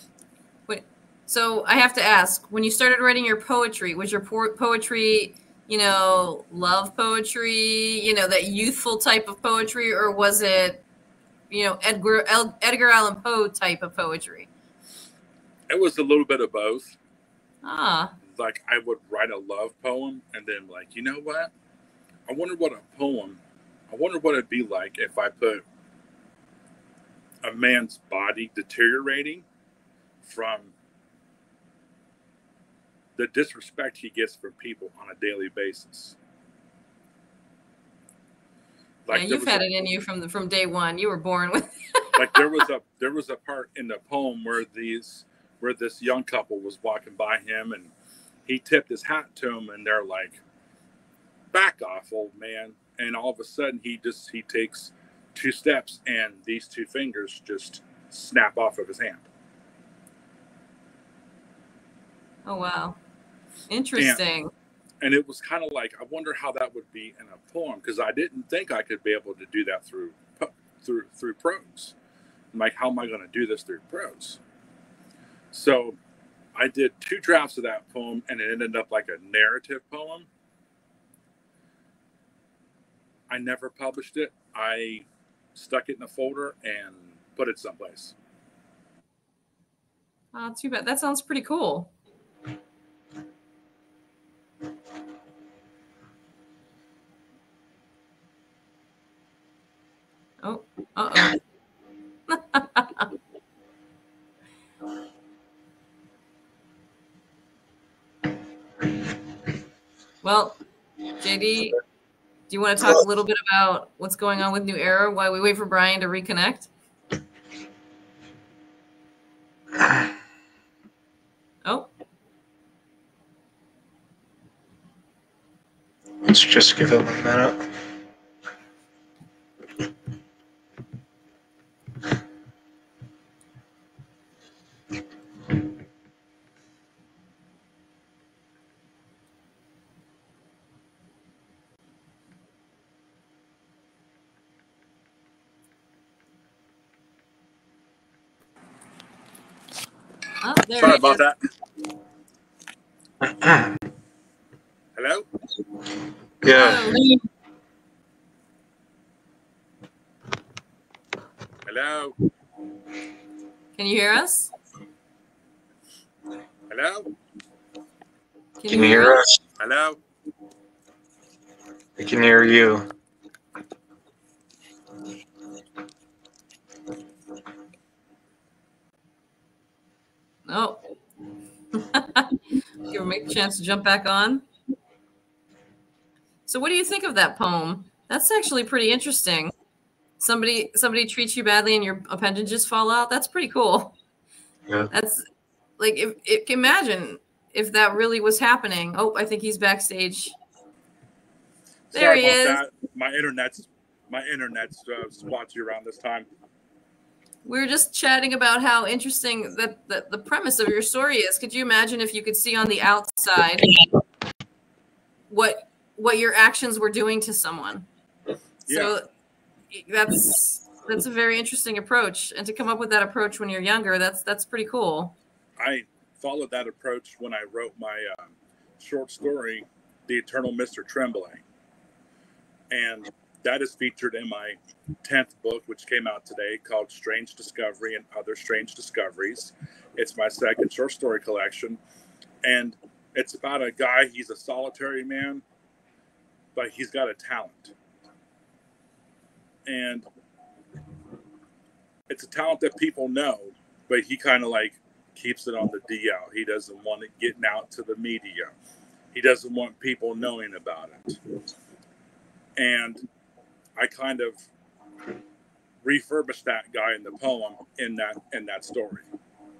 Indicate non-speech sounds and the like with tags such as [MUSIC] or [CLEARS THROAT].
Wait, so I have to ask, when you started writing your poetry, was your po- poetry, you know, love poetry, you know, that youthful type of poetry, or was it, you know, Edgar El- Edgar Allan Poe type of poetry? It was a little bit of both. Ah, Like I would write a love poem and then like, you know what? I wonder what a poem, I wonder what it'd be like if I put a man's body deteriorating from the disrespect he gets from people on a daily basis. yeah, you've had a- it in you from the from day one. You were born with. [LAUGHS] like there was a [LAUGHS] there was a part in the poem where these where this young couple was walking by him and he tipped his hat to him and they're like back off old man and all of a sudden he just he takes two steps and these two fingers just snap off of his hand Oh wow, interesting. and it was kind of like i wonder how that would be in a poem because i didn't think i could be able to do that through through through prose I'm like how am i going to do this through prose so i did two drafts of that poem and it ended up like a narrative poem i never published it i stuck it in a folder and put it someplace Oh, too bad. That sounds pretty cool. Oh, uh oh. well, JD, do you want to talk a little bit about what's going on with New Era while we wait for Brian to reconnect? Oh, Let's just give him a minute. There sorry about is. that [CLEARS THROAT] hello yeah, Hello. hello Can you hear us? hello can you hear us? hello I can hear you. Oh. [LAUGHS] Give him a chance to jump back on. So what do you think of that poem? That's actually pretty interesting. Somebody somebody treats you badly and your appendages fall out. That's pretty cool. Yeah. That's like if, if imagine if that really was happening. Oh, I think he's backstage. There Sorry he is. That. My internet's my internet's uh, spotty around this time. We were just chatting about how interesting that the, the premise of your story is. Could you imagine if you could see on the outside what what your actions were doing to someone? Yeah. So that's that's a very interesting approach, and to come up with that approach when you're younger, that's that's pretty cool. I followed that approach when I wrote my uh, short story, "The Eternal Mister Tremblay," and that is featured in my tenth book, which came out today, called "Strange Discovery and Other Strange Discoveries." It's my second short story collection, and it's about a guy. He's a solitary man, but he's got a talent, and it's a talent that people know, but he kind of like keeps it on the DL. He doesn't want it getting out to the media. He doesn't want people knowing about it. and I kind of refurbished that guy in the poem in that in that story.